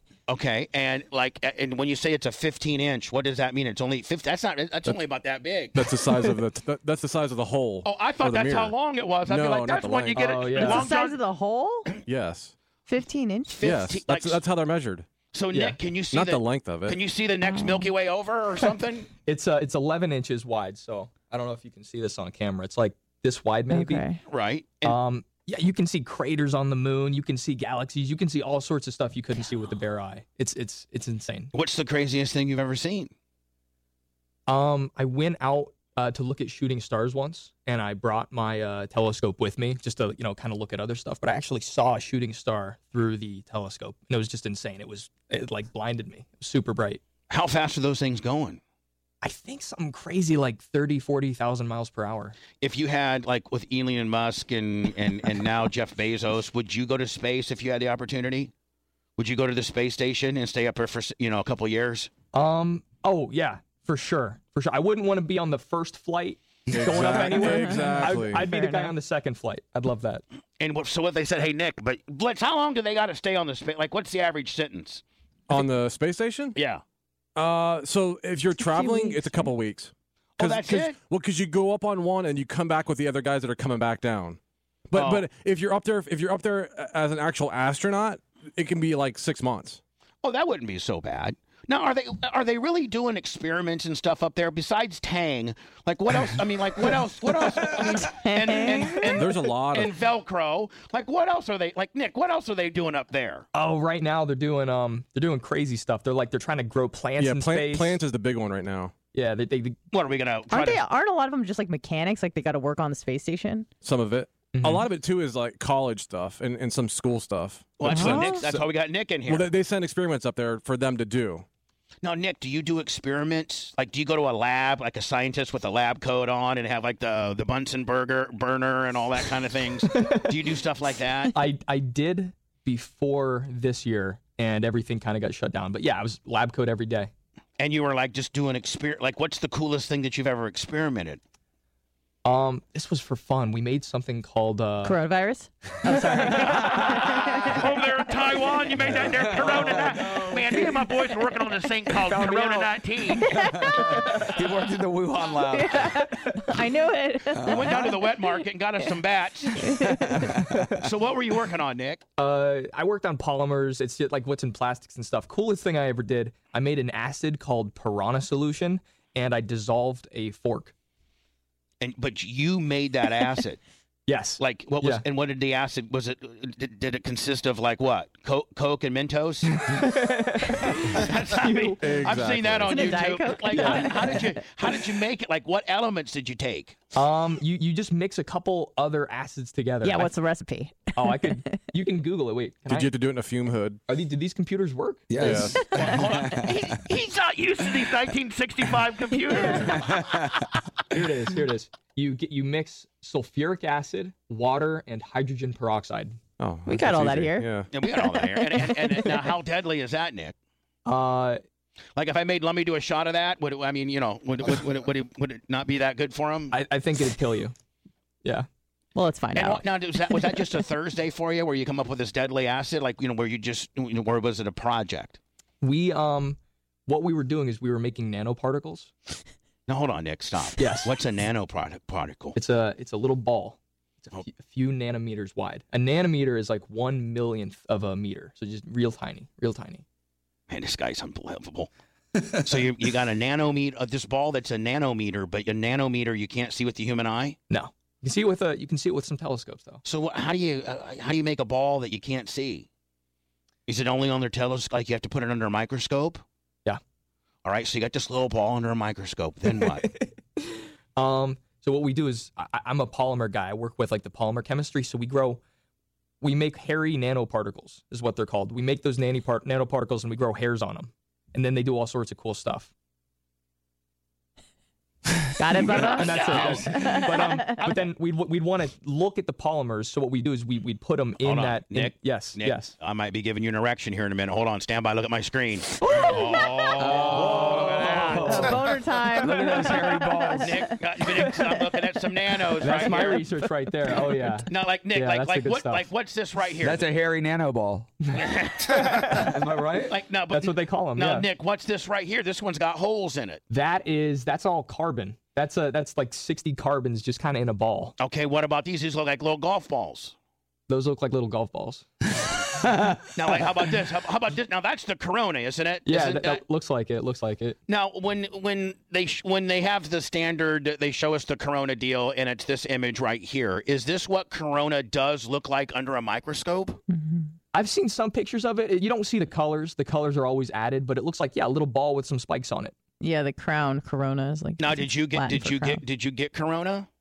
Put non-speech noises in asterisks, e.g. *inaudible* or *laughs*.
okay, and like, a- and when you say it's a 15 inch, what does that mean? It's only 50. That's not. That's only about that big. That's the *laughs* size of the. T- that- that's the size of the hole. Oh, I of thought the that's mirror. how long it was. I'd be No, like, not that's the when you length. get it. Oh, yeah. That's long the size dark- of the hole? Yes. 15 inches? Yes. 15 That's like- that's how they're measured. So Yeah. Nick, can you see Not the, the length of Can it. you see the next Milky Way over or something? *laughs* It's uh it's eleven inches wide, so I don't know if you can see this on camera. It's like this wide maybe. Okay. right. And, Um yeah, you can see craters on the moon. You can see galaxies. You can see all sorts of stuff you couldn't see with the bare eye. It's it's it's insane. What's the craziest thing you've ever seen? Um, I went out uh, to look at shooting stars once, and I brought my uh, telescope with me just to you know kind of look at other stuff. But I actually saw a shooting star through the telescope, and it was just insane. It was it like blinded me. It was super bright. How fast are those things going? I think something crazy like 30, 40,000 miles per hour. If you had like with Elon Musk and and and now Jeff Bezos, would you go to space if you had the opportunity? Would you go to the space station and stay up there for you know a couple years? Um. Oh yeah, for sure, for sure. I wouldn't want to be on the first flight going up Exact- anywhere. exactly. I, would be Fair the guy enough. on the second flight. I'd love that. And what, so what they said, hey Nick, but let's. How long do they got to stay on the space? Like, what's the average sentence? on the space station. Yeah. Uh, so if you're traveling, weeks, it's a couple weeks. Oh, 'Cause- that's 'cause- it? Well, because you go up on one and you come back with the other guys that are coming back down. But Oh. but if you're up there, if you're up there as an actual astronaut, it can be like six months. Oh, that wouldn't be so bad. Now, are they are they really doing experiments and stuff up there besides Tang? Like, what else? I mean, like, what else? What else? I mean, and, and, and, There's a lot and of Velcro. Like, what else are they? Like, Nick, what else are they doing up there? Oh, right now they're doing um they're doing crazy stuff. They're like they're trying to grow plants yeah. in Plant, space. plants is the big one right now. Yeah, they, they, they- What are we gonna? Try Aren't to, *laughs* they? Aren't a lot of them just like mechanics? Like they got to work on the space station. Some of it. Mm-hmm. A lot of it too is like college stuff and, and some school stuff. Well, that's Uh-huh. what Huh? Nick. That's how we got Nick in here. Well, they, they send experiments up there for them to do. *laughs* now, Nick, do you do experiments? Like, do you go to a lab, like a scientist with a lab coat on, and have like the the Bunsen burger burner and all that kind of things? do you do stuff like that? I I did before this year and everything kind of got shut down. But yeah, I was lab coat every day. And you were like just doing exper. Like, what's the coolest thing that you've ever experimented? Um, this was for fun. We made something called uh Coronavirus. *laughs* I'm sorry. *laughs* Over there in Taiwan, you made that there Corona. Man, me and my boys were working on this *laughs* thing called Corona 19. He worked in the Wuhan lab. *laughs* I knew *laughs* it. We went down to the wet market and got us some bats. so what were you working on, Nick? *laughs* Uh, I worked on polymers. It's just like what's in plastics and stuff. Coolest thing I ever did. I made an acid called piranha solution, and I dissolved a fork. *laughs* And but you made that acid. Yes. Like what was Yeah. and what did the acid was it did, did it consist of like what? Coke, Coke and *laughs* Mentos? That's, I mean, I've seen that on Isn't it Diet YouTube. Coke? Like how, *laughs* did, how did you how did you make it? Like what elements did you take? Um, you you just mix a couple other acids together. yeah. I- What's the recipe? oh, *laughs* I could. You can Google it. Wait. Can Did I, you have to do it in a fume hood? Are these, do these computers work? Yes. *laughs* Hold on. He- he's not used to these 1965 computers. Here it is. Here it is. You get you mix sulfuric acid, water, and hydrogen peroxide. Oh, We got that's all that easy. here. Yeah. And we got all that here. And, and, and now, how deadly is that, Nick? Uh, Like, if I made Lummy do a shot of that, would it, I mean, you know, would would would it, would it would it not be that good for him? I, I think it'd kill you. Yeah. Well, let's find and out. what, now, was that was that just a Thursday for you, where you come up with this deadly acid, like you know, where you just, you know, where was it a project? We um, what we were doing is we were making nanoparticles. Now, hold on, Nick, stop. Yes. What's a nanoproduct particle? It's a it's a little ball. It's a Oh. few, a few nanometers wide. A nanometer is like one millionth of a meter, so just real tiny, real tiny. Man, this guy's unbelievable. so you you got a nanometer of this ball that's a nanometer, but a nanometer you can't see with the human eye. No, you can see it with a you can see it with some telescopes though. So what, how do you uh, how do you make a ball that you can't see? Is it only on their telescope? Like you have to put it under a microscope? Yeah. All right. So you got this little ball under a microscope. Then what? *laughs* Um, so what we do is I, I- I'm a polymer guy. I work with like the polymer chemistry. So we grow, we make hairy nanoparticles is what they're called. We make those nanny part nanoparticles and we grow hairs on them, and then they do all sorts of cool stuff. Got *laughs* it, Bubba. And that's it. That's- but, um, but then we'd we'd want to look at the polymers. So what we do is we we'd put them in Hold on. that. in- Nick? yes. Nick, Yes. I might be giving you an erection here in a minute. Hold on. Stand by. Look at my screen. Oh. Uh, *laughs* boner time. Look at those hairy balls. Nick, got- Nick, I'm looking at some nanos That's right my here. research right there. Oh yeah. *laughs* Not like Nick, Yeah, like that's the like good what stuff. like what's this right here? That's a hairy nano ball. Am I *laughs* right? like no, but That's what they call them. No, yeah. Nick, what's this right here? This one's got holes in it. That is that's all carbon. That's a that's like 60 carbons just kind of in a ball. *laughs* Okay, what about these? These look like little golf balls. *laughs* Those look like little golf balls. Now, like, how about this? How, how about this? Now, that's the Corona, isn't it? Yeah, Isn't that, that- that looks like it. Looks like it. Now, when when they sh- when they have the standard, they show us the Corona deal, and it's this image right here. Is this what Corona does look like under a microscope? I've seen some pictures of it. You don't see the colors. The colors are always added, but it looks like yeah, a little ball with some spikes on it. Yeah, the crown corona is like. Now, did you get Latin did for you crown. get did you get Corona,